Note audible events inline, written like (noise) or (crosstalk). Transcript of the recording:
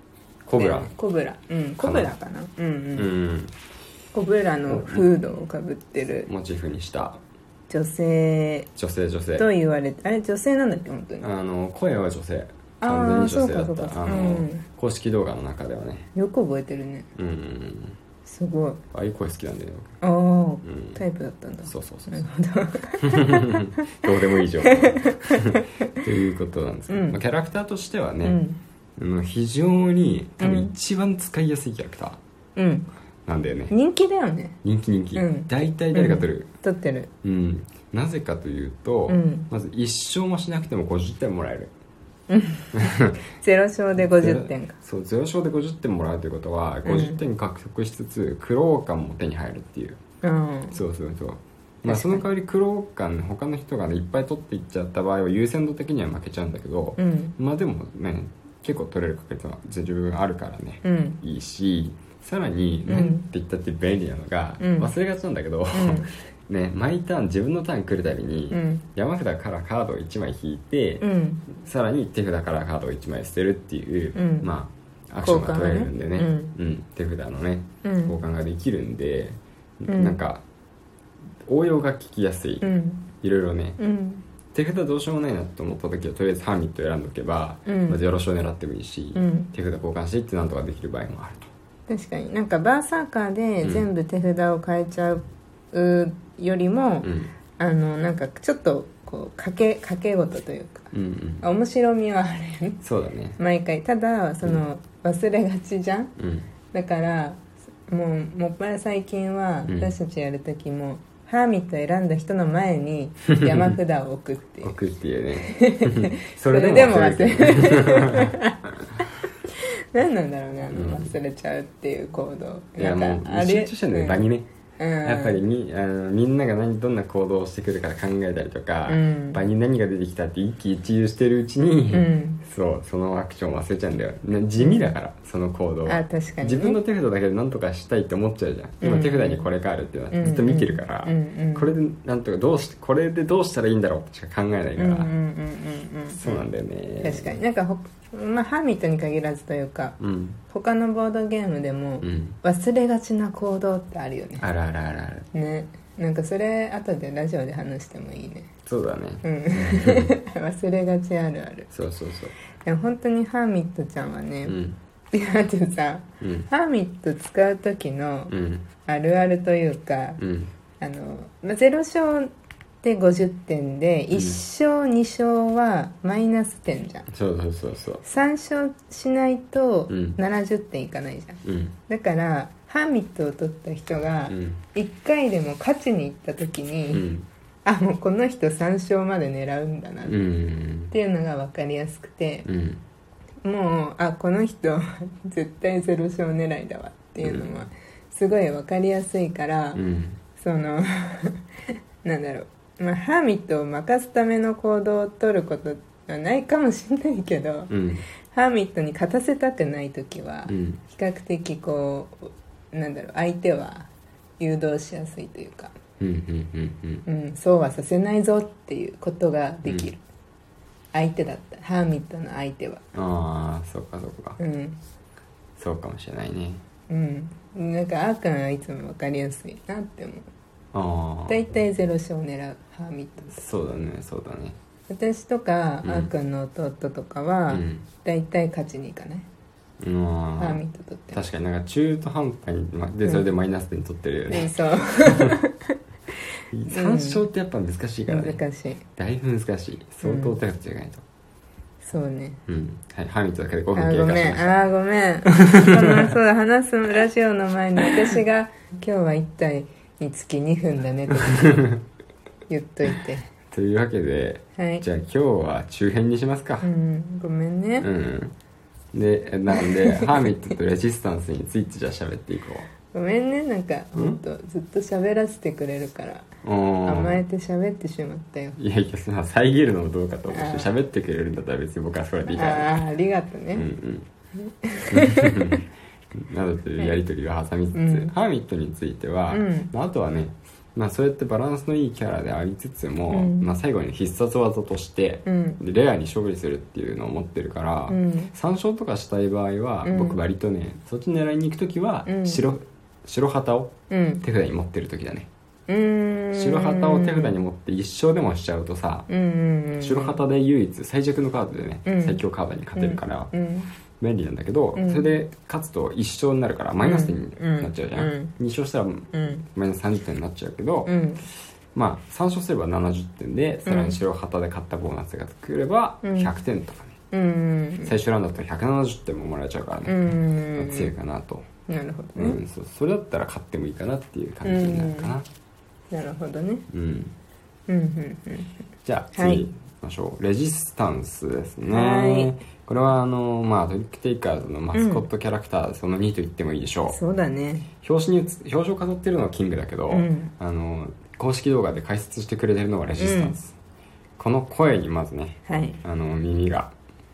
コブラねコブラうんコブラかなうんうん、うんコブラのフードをかぶってるモチーフにした女性女性女性と言われてあれ女性なんだっけ本当にあの声は女性あー完全に女性だそうかそうっかたあの、うん公式動画の中ではねよく覚えてるねうんうんうんすごいああいう声好きなんだよああ僕うんタイプだったんだそうそうそうなるほど (laughs) どうでもいい情報ということなんですけど、うんまあ、キャラクターとしてはうね、んあの非常に多う分ん一番使いやすいキャラクターうんなんだよね、人気だよね人気人気、うん大体誰が取る撮ってるうん、なぜかというと、うんまず一勝もしなくても50点もらえるゼロ勝で50点かそう0勝で50点もらうということはうん50点獲得しつつ、苦労感も手に入るっていううんそうそうそう確かまあにその代わり苦労感他の人がねいっぱい取っていっちゃった場合は優先度的には負けちゃうんだけど、うんまあでもね結構取れる確率は自分あるからね、うんいいしさらにうん何て言ったって便利なのが、うん忘れがちなんだけど、ね毎ターン自分のターン来るたびに、うん山札からカードを1枚引いて、うんさらに手札からカードを1枚捨てるっていう、うんまあアクションが取れるんでね交換がねうん手札のねうん交換ができるんで、うんなんか応用が効きやすい、うんいろいろねうん手札どうしようもないなと思った時はとりあえずハーミットを選んどけば、うんまずよろしを狙ってもいいし、うん手札交換していってなんとかできる場合もある確かになんかバーサーカーで全部手札を変えちゃうよりも、と、うん、あのなんかちょっとこう賭け賭け事というかうんうん面白みはあるよねそうだね毎回ただその、忘れがちじゃんうんだからもうもっぱら最近はうん私たちやる時も、ハーミット選んだ人の前に山札を置くっていう置くっていうね (laughs) それれででもも忘忘れれるるけどね何なんだろうねあのうん忘れちゃうっていう行動いやもなんうかあれ集中してるんだね場にね、うんやっぱりみあのみんなが何どんな行動をしてくるから考えたりとか、うん場に何が出てきたって一喜一憂してるうちに、うんそうそのアクション忘れちゃうんだよ、ね、地味だからその行動はあ確かにね自分の手札だけで何とかしたいって思っちゃうじゃん、うん今手札にこれがあるっていうのうんはずっと見てるから、うんうんこれでなんとかどうしこれでどうしたらいいんだろうってしか考えないかうんうんうら、んうんうんそうなんだよね確かになんかほ、まあ、ハーミットに限らずというかうん他のボードゲームでもうん忘れがちな行動ってあるよねあるあるあるあるねなんかそれ後でラジオで話してもいいねそうだね、うん (laughs) 忘れがちあるあるそうそうそうでも本当にハーミットちゃんはね、うんいやだってさうんハーミット使う時のうんあるあるというか、うんあのまあ0勝で50点でん1勝2勝はマイナス点じゃんそうそうそうそう3勝しないとうん70点いかないじゃん、うんだからハーミットを取った人がうん1回でも勝ちに行った時に、うんあもうこの人3勝まで狙うんだなっうんうんていうのが分かりやすくて、うんもうあこの人絶対ゼロ勝狙いだわっていうのはすごい分かりやすいから、うんその (laughs) なんだろう、まあ、ハーミットを任すための行動を取ることはないかもしれないけど、うんハーミットに勝たせたくない時はうん比較的こうなんだろう相手は誘導しやすいというか、うんうんうんうんうん、そうはさせないぞっていうことができる、相手だったハーミットの相手はああそうかそうかうんそうかもしれないねうんなんかあーくんはいつも分かりやすいなって思うああ大体ゼロ勝を狙うハーミットそうだねそうだね私とか、うんあーくんの弟とかは、うん大体勝ちに行かないうんハーミットとって確かになんか中途半端にまでそれでマイナス点取ってるようんね、そう参照ってやっぱ難しいからね、難しいだいぶ難しい相当手をつけないとそうねうん、はいハーミットだけで5あ分ー経ご過めしんましたあーごめんそ (laughs) のそうだ話すラジオの前に私が「今日は1体につき2分だね」とか言っといてというわけではいじゃあ今日は中編にしますかうんごめんね、うん、でなの (laughs) でハーミットとレジスタンスについてじゃあ喋っていこごめんねなんかうんほんとずっと喋らせてくれるからううん甘えて喋ってしまったよいやいやその遮るのもどうかと思うしあー喋ってくれるんだったら別に僕はそれでいいからああありがとうんねうん (laughs) などというやり取りを挟みつつ、うんハーミットについては、うんまあ、あとはね、まあ、そうやってバランスのいいキャラでありつつも、うんまあ、最後に必殺技として、うんでレアに勝利するっていうのを持ってるから、うん参照とかしたい場合は、うん僕割とねそっち狙いに行く時は、うん白白旗をうん手札に持ってる時だねうーん白旗を手札に持って一勝でもしちゃうとさ、うんうんうん白旗で唯一最弱のカードでね、うん最強カードに勝てるからうん便利なんだけど、うんそれで勝つと一勝になるからマイナス点になっちゃうじゃん、うんうん二2勝したらうんマイナス30点になっちゃうけど、うんまあ3勝すれば70点でさらに白旗で勝ったボーナスが作ればうん100点とかね、うん最終ラウンドだと170点ももらえちゃうからうね、ん強いかなと、なるほどうね、んそうそれだったら勝ってもいいかなっていう感じになるかななるほどねうん、うんうんうんじゃあは次い行きましょう、レジスタンスですね、はいこれはあのまあトリックテイカーズのマスコットキャラクター、その2と言ってもいいでしょうそうだね表紙に写表紙を飾ってるのはキングだけど、うんあの公式動画で解説してくれてるのがレジスタンス、この声にまずねはいあの耳が